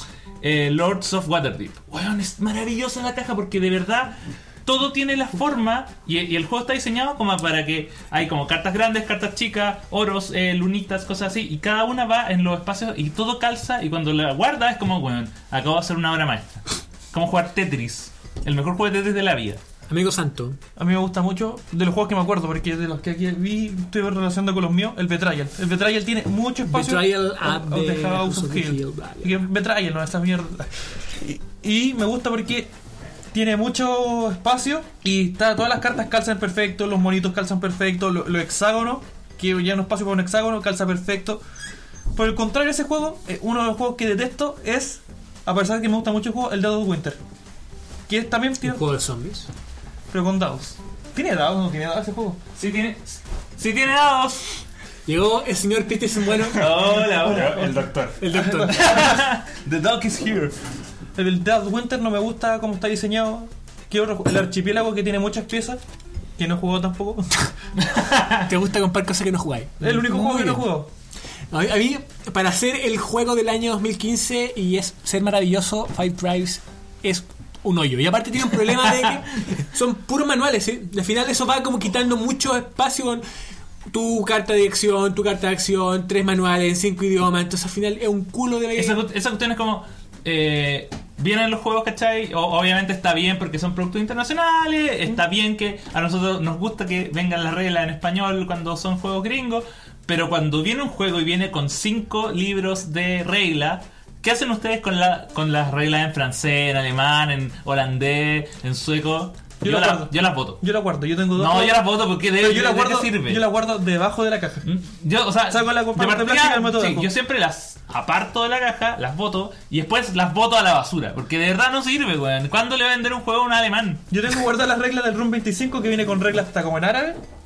eh, Lords of Waterdeep. Weón, es maravillosa la caja porque de verdad todo tiene la forma y, y el juego está diseñado como para que hay como cartas grandes, cartas chicas, oros, eh, lunitas, cosas así y cada una va en los espacios y todo calza y cuando la guarda es como, weón, acabo de hacer una obra maestra. Como jugar Tetris. El mejor juego de Tetris de la vida. Amigo Santo, A mí me gusta mucho de los juegos que me acuerdo, porque de los que aquí vi, estoy relacionando con los míos, el Betrayal. El Betrayal tiene mucho espacio. Betrayal at of, of the the House of Hill. vale. Y que Betrayal, no, esta mierda. Y, y me gusta porque tiene mucho espacio y está, todas las cartas calzan perfecto, los monitos calzan perfecto, lo- los hexágonos, que ya no espacio para un hexágono, calza perfecto. Por el contrario, ese juego, eh, uno de los juegos que detesto es, a pesar de que me gusta mucho el juego, el Dead of Winter. Que es también un tiene, juego de zombies. pero con dados. ¿Tiene dados o no tiene dados ese juego? Si tiene, si tiene dados. Llegó el señor Christensen Bueno, Hola, hola. El doctor. el doctor. The dog is here. El Dead Winter no me gusta cómo está diseñado. Quiero reju- el archipiélago que tiene muchas piezas, que no he jugado tampoco. Te gusta comprar cosas que no jugáis. Es el único Muy juego que no he bien. jugado. A mí, a mí, para hacer el juego del año 2015 y es ser maravilloso, Five Drives es un hoyo. Y aparte tiene un problema de que son puros manuales. ¿eh? Al final eso va como quitando mucho espacio con tu carta de acción, tu carta de acción, tres manuales en cinco idiomas. Entonces al final es un culo de... Esa, cu- esa cuestión es como. eh, vienen los juegos, ¿cachai? O- obviamente está bien porque son productos internacionales. Está bien que a nosotros nos gusta que vengan las reglas en español cuando son juegos gringos. Pero cuando viene un juego y viene con cinco libros de regla. ¿Qué hacen ustedes con, la, con las reglas en francés, en alemán, en holandés, en sueco? Yo Yo, las la- guardo. yo las voto. Yo la guardo, yo tengo dos. No, yo las voto porque de, Pero de- yo la de qué guardo, sirve. yo la guardo debajo de la caja. Mm, Yo, o sea, Saco la compa- de de plástico y la meto sí, debajo. yo siempre las aparto de la caja, las voto y después las voto a la basura. Porque de verdad no sirve, weón. ¿Cuándo le va a vender un juego a un alemán? Yo tengo guardadas las reglas del Room 25 que viene con reglas hasta como en árabe